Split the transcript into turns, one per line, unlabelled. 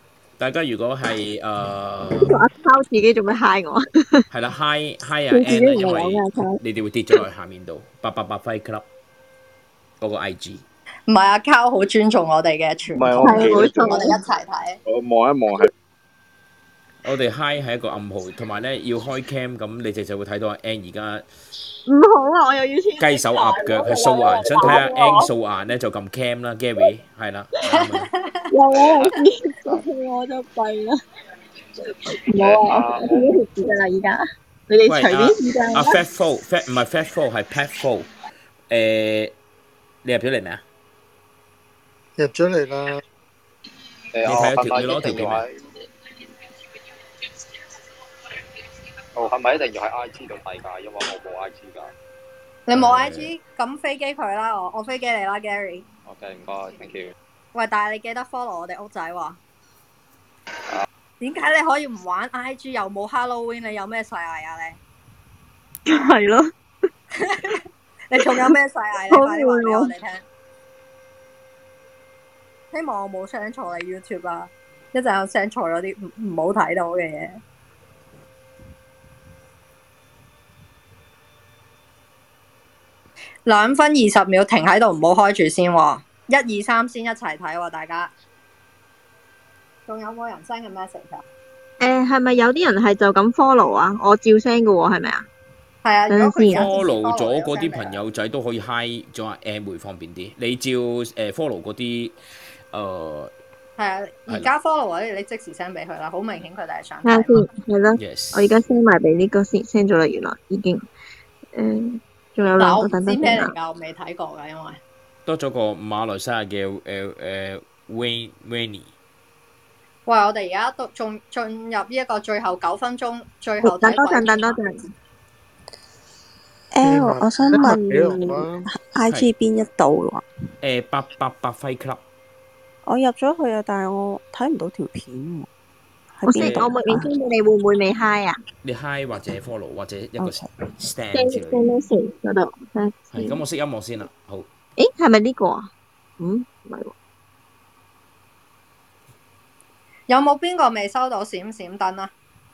大家如果係誒呃
做阿拋自己做咩 hi 我？
係啦，hi hi 阿
佢自己
Ann 啦，
唔
啊因
係
為
有嘅佢。
你哋會跌咗落去下面度，八八八 Fight Club 嗰個 IG。
唔係阿 Cow 好尊重我哋嘅傳
唔
統，
係我唔記得咗，
我哋一齊睇。
我望一望係
我哋 hi 係一個暗號，同埋咧要開 cam，咁你哋就會睇到阿 Ann 而家。
唔好啊！我又要穿
雞手 鴨腳去掃眼，想睇下 Ang 掃眼咧就撳 cam 啦，Gary 係啦，啱啦
又有人黐我就弊啦。唔好啊！我自己貼字㗎啦，而家你哋
喂，阿
隨便試㗎
阿
啦。
à, Fat Four Fat 唔係 Fat Four 係 Pat Four，誒你入咗嚟未啊？
入咗嚟啦。
你
誒，我
睇咗
係
條
咪
你
一
攞條
定
片
要
未？
喺？我哦係咪一定要喺 I G 度睇㗎？因為我冇 I G 㗎。
你冇 I G，咁飛機佢啦，我我飛機你啦，Gary。
OK，唔該，thank you。
喂，但係你記得 follow 我哋屋仔喎。點解你可以唔玩 I G 又冇 Halloween？你有咩世藝啊你？
係咯，
你仲有咩世藝？你
好啊
快啲
悶
話俾我
喎
哋聽。希望我冇 send 錯你 YouTube 啊啦，一陣我 send 錯咗啲唔唔好睇到嘅嘢。兩分二十秒停喺度，唔好開住先喎。一二三先一齊睇喎，大家。仲有冇人 send 嘅 message 啊？
誒係咪有啲人係就咁 follow 啊？我照 send 嘅喎，係咪啊？
係啊，
等陣
如果佢
先啊。
follow 咗嗰啲朋友仔都可以 hi 咗阿 Ang 會方便啲。你照誒 follow ờ, 嗰啲誒
係啊，而家 follow 或者你即時 send 俾佢啦，好明顯佢哋係想
睇下
睇。
先，係啊啦
yes，
我而家 send 埋俾呢個先 send 咗啦，原來已經誒，仲有
但
兩
我
個
唔
等
知
等先
咩
啊
嚟。㗎，我未睇過㗎，因為
多咗個馬來西亞嘅誒誒 Wayne Wayne。
喂，我哋而家都仲進入呢一個最後九分鐘，最後
哦等
睇
多
鬼
陣，
片
等多陣。
L，我哦
啊
想
你咪俾
問 I G 邊一度喎？
誒八八八輝 club，
我入咗去啊，但係我睇唔到條片喎。喺
我識
邊度啊
我未未聽到你會唔會未 high 啊？
你 high 或者 follow 或者一個 stand 之
send
類。
message 嗰度，睇下
係
先
咁，我熄音樂先啦。好，
咦，係咪呢個啊？嗯，唔係喎。
有冇邊個未收到閃閃燈啊？